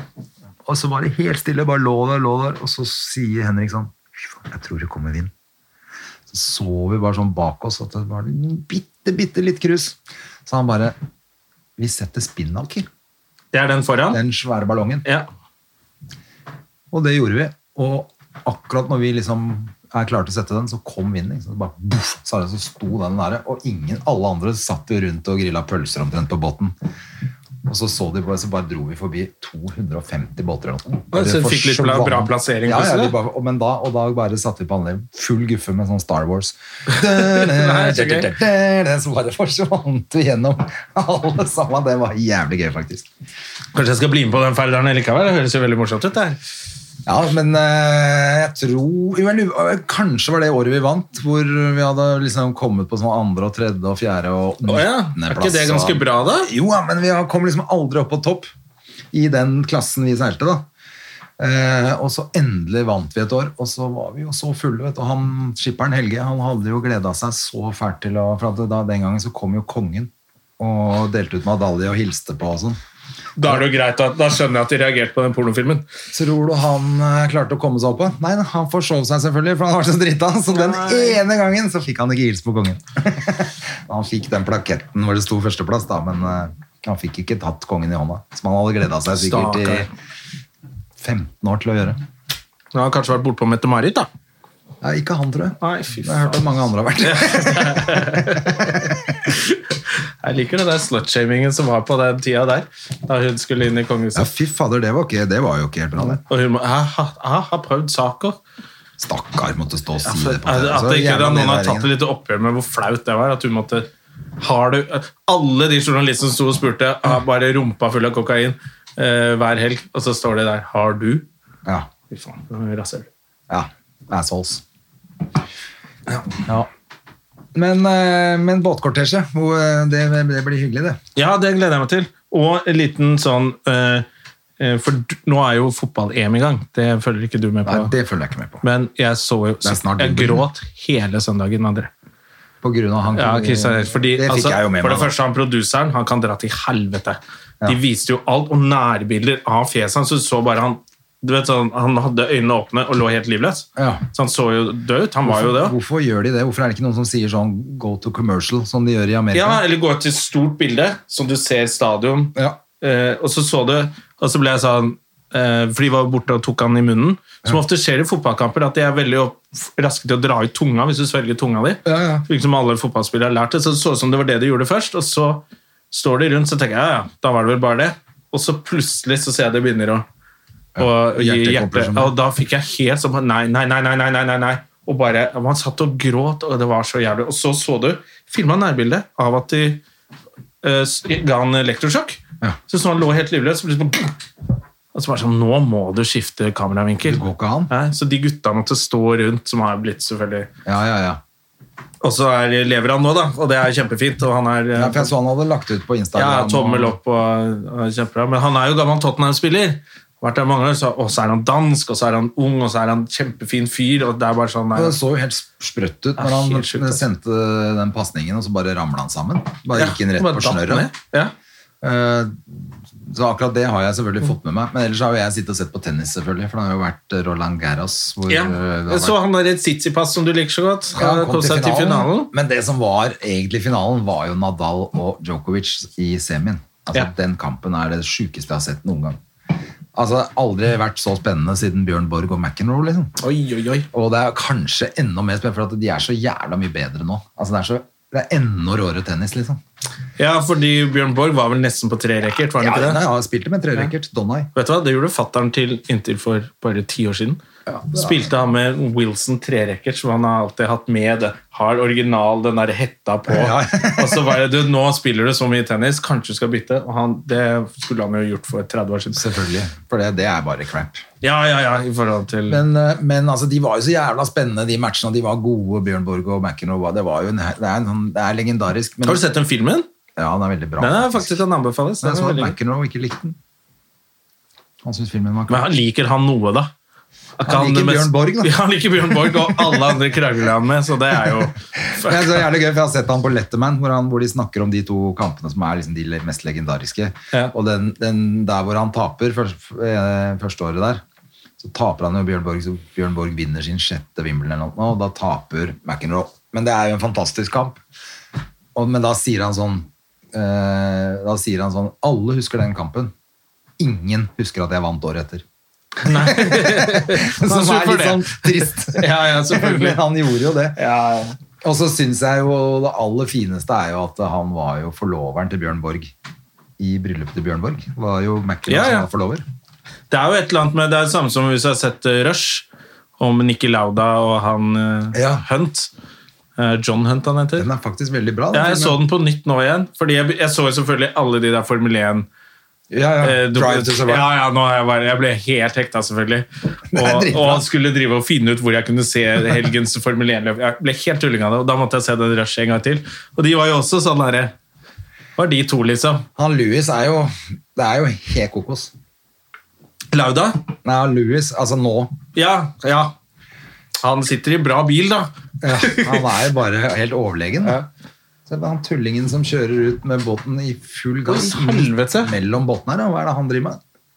Og så var det helt stille. Bare lå der, lå der. Og så sier Henrik sånn Fy faen, jeg tror det kommer vind så så vi bare sånn bak oss at det var en bitte, bitte litt krus. Så han bare Vi setter spinnaker, Det er den foran. den svære ballongen. Ja. Og det gjorde vi. Og akkurat når vi liksom er klare til å sette den, så kom vinden. ikke sant? Bare boff, så, er det, så sto den der, og ingen, alle andre satt jo rundt og grilla pølser omtrent på båten. Og så så de bare, så bare dro vi forbi 250 båter eller noe. Ja, så Det du fikk litt forsvant. bra plassering Ja, ja, plutselig? de bare, og, men da, og da bare satte vi på anlegg full guffe med sånn Star Wars. Nei, så gøy. Den som bare forsvant vi gjennom alle sammen. Det var jævlig gøy, faktisk. Kanskje jeg skal bli med på den ferderen likevel? Det høres jo veldig morsomt ut. der. Ja, men eh, jeg tror jo, eller, eh, Kanskje var det året vi vant, hvor vi hadde liksom kommet på sånn andre og tredje og fjerde og Å ja. Er ikke altså- det ganske bra, da? Jo, ja, men vi har- kom liksom aldri opp på topp i den klassen vi seilte, da. Eh, og så endelig vant vi et år, og så var vi jo så fulle. Vet du. Og han, skipperen Helge han hadde jo gleda seg så fælt til å For at da, den gangen så kom jo kongen og delte ut medalje og hilste på og sånn. Da, er det jo greit at, da skjønner jeg at de reagerte på den pornofilmen. Tror du han eh, klarte å komme seg opp på? Nei, da, han forsov seg selvfølgelig, for han var så drita. Så den ene gangen så fikk han ikke hilse på kongen. han fikk den plaketten hvor det sto førsteplass, da, men eh, han fikk ikke tatt kongen i hånda. Som han hadde gleda seg sikkert Stakkar. i 15 år til å gjøre. Nå har han kanskje vært bortpå Mette-Marit, da. Nei, ikke han, tror jeg. Nei, fy jeg har hørt at mange andre har vært Jeg liker det der slutshamingen som var på den tida der. Da hun skulle inn i Ja, kongehuset. fy fader, det var, ikke, det var jo ikke helt bra, det. Og hun må- jeg har- jeg har prøvd saker. Stakkar måtte stå og si det på At, TV. at Så det ikke, jævla at noen har tatt nedværingen. et lite oppgjør med hvor flaut det var. At hun måtte har du, Alle de journalistene som sto og spurte, har bare rumpa full av kokain eh, hver helg, og så står de der Har du? Ja. Fy faen, det var rasshøl. Ja. Assholes. Ja. Men, eh, men båtkortesje, hvor, eh, det, det blir hyggelig, det. Ja, det gleder jeg meg til. Og en liten sånn eh, eh, For du- nå er jo fotball-EM i gang. Det følger ikke du med på. Nei, det følger jeg ikke med på. Men jeg så jo er snart Jeg jul. gråt hele søndagen, André. På grunn av han Ja, Christian Eriksen, fordi, Det fikk altså, jeg jo med For meg. det da. første, han produseren, han kan dra til helvete. De Ja. viste jo alt, og nærbilder av fjeset hans. Så du så bare han du vet, sånn, Han hadde øynene åpne og lå helt livløs. Ja. Så han så jo død ut. Han var jo det. også. Hvorfor gjør de det? Hvorfor er det ikke noen som sier sånn go to commercial, som de gjør i Ja, Amerika? Eller gå til et stort bilde, som du ser stadion. Ja. Eh, og så så du, og så ble jeg sånn eh, For de var borte og tok han i munnen. Som ofte skjer i fotballkamper, at de er veldig opp, raske til å dra ut tunga hvis du svelger tunga di. Ja, ja. Virker som alle fotballspillere har lært det, så det så ut som det var det de gjorde først. Og så står de rundt, så tenker jeg ja, ja, da var det vel bare det. Og så plutselig så ser jeg det begynner å, å å gi hjertet hjerte. kobler som det. Og da fikk jeg helt sånn nei, nei, nei, nei, nei, nei, nei, nei. Og bare, Man satt og gråt, og det var så jævlig. Og så så du filma nærbildet av at de eh, s- ga han elektrosjokk. Ja. Så så han lå helt livløs. så plutselig bare- Og så var det sånn Nå må du skifte kameravinkel. Det går ikke an. Nei, så de gutta måtte stå rundt, som har blitt selvfølgelig Ja, ja, ja. Og så er, lever han nå, da, og det er kjempefint. Og han er Ja, for jeg så han hadde lagt ut på Instagram. ja, tommel og- opp og, og kjempebra. Men han er jo gammel Tottenham-spiller. Vært der mange år, så, Og så er han dansk, og så er han ung, og så er han kjempefin fyr. Og det er bare sånn nei. Og Det så jo helt sprøtt ut Ja, når han helt sjukt, altså. sendte den pasningen, og så bare ramla han sammen. Bare Ja, gikk inn rett bare på datt snørra. ned. Ja. Eh, Så akkurat det har jeg selvfølgelig fått med meg. Men ellers har jo jeg sittet og sett på tennis, selvfølgelig. For det har jo vært eh, Roland Garros. Hvor Ja. eh, det har Jeg så vært- han der Tsitsipas som du liker så godt. Ja, Han kom seg til finalen. Men det som var egentlig finalen, var jo Nadal og Djokovic i semien. Altså, Ja. Den kampen er det sjukeste jeg har sett noen gang. Altså, Aldri vært så spennende siden Bjørn Borg og McEnroe, liksom. Oi, oi, oi. Og det er kanskje enda mer spennende, for at de er så jævla mye bedre nå. Altså, det er så... Det er enda råere tennis, liksom. Ja, fordi Bjørn Borg var vel nesten på trerekkert, var Ja, han nei, ikke det? ja, jeg spilte med trerekkert, Donai. Vet du hva, Det gjorde fattern til inntil for bare ti år siden. Spilte han med Wilson trerekkert, som han har alltid hatt med. det. Har original den der hetta på. Ja. og så var det, du, Nå spiller du så mye tennis, kanskje du skal bytte. Og han, det skulle han jo gjort for 30 år siden. Selvfølgelig, for det, det er bare crap. Ja, ja, ja, i forhold til... Men, eh, men altså, de var jo så jævla spennende, de matchene, og de var gode, Bjørn Borg og McEnroe. var- Det, var jo en, det, er, en, sånn- det er legendarisk. Men, Har du sett den filmen? Ja, den er veldig bra. Den er faktisk den anbefales. Men Den jeg er så at veldig- McEnroe ikke likte den. Han syntes filmen var Men han liker han noe, da. At Han liker det mest- Bjørn Borg, da. Ja, han liker Bjørn Borg, og alle andre krangler han med, så det er jo Det er så jævlig gøy, for Jeg har sett han på Letterman, hvor, han, hvor de snakker om de to kampene som er liksom de le- mest legendariske. Ja. Og den, den der hvor han taper først, eh, første året der, så taper han jo Bjørn Borg, så Bjørn Borg vinner sin sjette Wimbledon, eller noe, og da taper McEnroe. Men det er jo en fantastisk kamp. Og, men da sier han sånn eh, Da sier han sånn Alle husker den kampen. Ingen husker at jeg vant året etter. Som sur er for litt det. sånn trist. Ja, ja, selvfølgelig. Men han gjorde jo det. Ja, ja. Og så syns jeg jo det aller fineste er jo at han var jo forloveren til Bjørn Borg. I bryllupet til Bjørn Borg var jo McEnroe Ja, ja. som var forlover. Det er jo et eller annet med, det er det samme som hvis jeg har sett eh, Rush, om Nicky Lauda og han eh, Ja. Hunt. Eh, John Hunt han heter. Den er faktisk veldig bra. Ja, jeg så filmen. den på nytt nå igjen, fordi jeg, jeg så jo selvfølgelig alle de der Formel 1 Ja, ja. Eh, du- Drive to Survive. ja, ja, nå er jeg, bare, jeg ble helt hekta, selvfølgelig. Det er Og, dritbra. og skulle drive og finne ut hvor jeg kunne se helgens Formel 1-løp. Jeg ble helt tulling av det, og da måtte jeg se den Rush en gang til. Og de var jo også sånn derre Var de to, liksom. Han Louis er jo Det er jo helt kokos. Lauda? Nei, han Louis, altså nå Ja, ja. Han sitter i bra bil, da. ja, Han er jo bare helt overlegen. Se på han tullingen som kjører ut med båten i full gass Å, helvete. mellom båtene her. da. Hva er det han driver med?